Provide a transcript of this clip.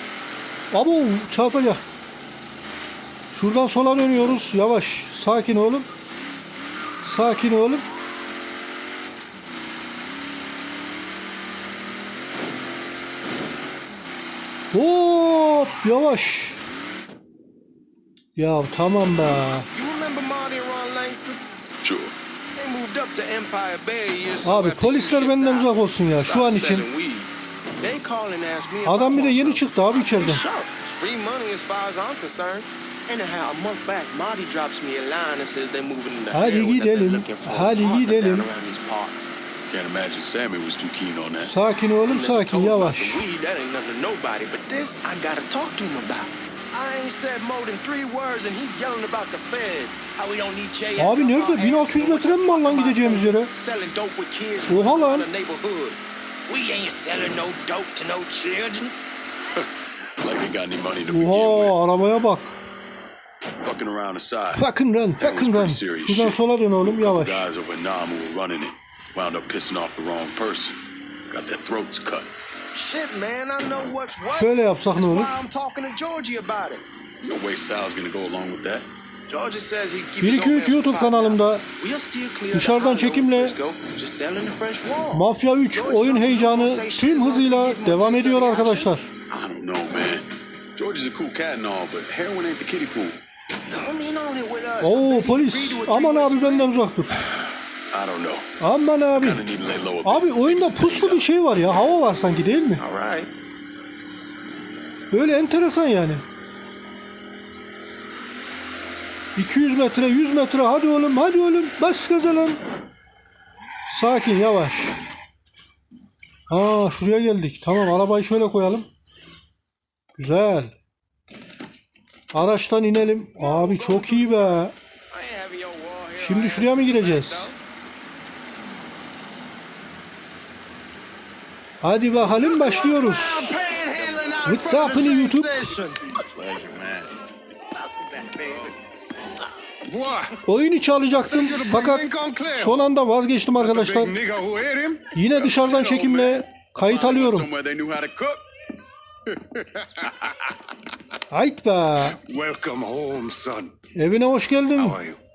Abo çarpacak. Şuradan sola dönüyoruz. Yavaş. Sakin oğlum. Sakin oğlum. Hop yavaş. Ya tamam be. Abi polisler benden uzak olsun ya şu an için. Adam bir de yeni çıktı abi I say, içeriden. "Sure. Free money as far as I'm concerned. Anyhow, a month back, Marty drops me a line and says they're moving into Hadi gidelim, hadi gidelim. Sakin oğlum sakin yavaş. The weed, ain't nothing to nobody. But this, I gotta talk to him about. I ain't said more than three words and he's yelling about the feds. How we don't need J. Abi nerede? 1600 metre mi var lan gideceğimiz yere? Selling dope with kids Oha running lan. around the neighborhood. We ain't selling no dope to no children. Like they got any money to begin with. Oha arabaya bak. Fucking around the side. Fucking run, That was fucking run. pretty serious Şuradan shit. sola dön oğlum yavaş. Guys over in Nam were running it wound up pissing off the wrong person. Got their throats cut. Shit, man, I know what's what. Şöyle yapsak ne That's olur? why I'm talking to Georgie about it. No way Sal's gonna go along with that. Georgia says he keeps 1 his 2 own 3 man YouTube kanalımda dışarıdan çekimle Frisco, just selling the fresh wall. Mafya 3 oyun heyecanı tüm hızıyla devam ediyor arkadaşlar. Oo polis aman abi benden uzak dur. I don't know. Aman abi. Abi oyunda puslu bir şey var ya hava var sanki değil mi? All right. Böyle enteresan yani. 200 metre 100 metre hadi oğlum hadi oğlum bas gaza lan. Sakin yavaş. Aa şuraya geldik. Tamam arabayı şöyle koyalım. Güzel. Araçtan inelim. Abi çok iyi be. Şimdi şuraya mı gireceğiz? Hadi bakalım başlıyoruz. What's happening YouTube? Pleasure, man. Oyun içi alacaktım fakat son anda vazgeçtim arkadaşlar. Yine dışarıdan çekimle kayıt alıyorum. Hayt be. Welcome home, son. Evine hoş geldin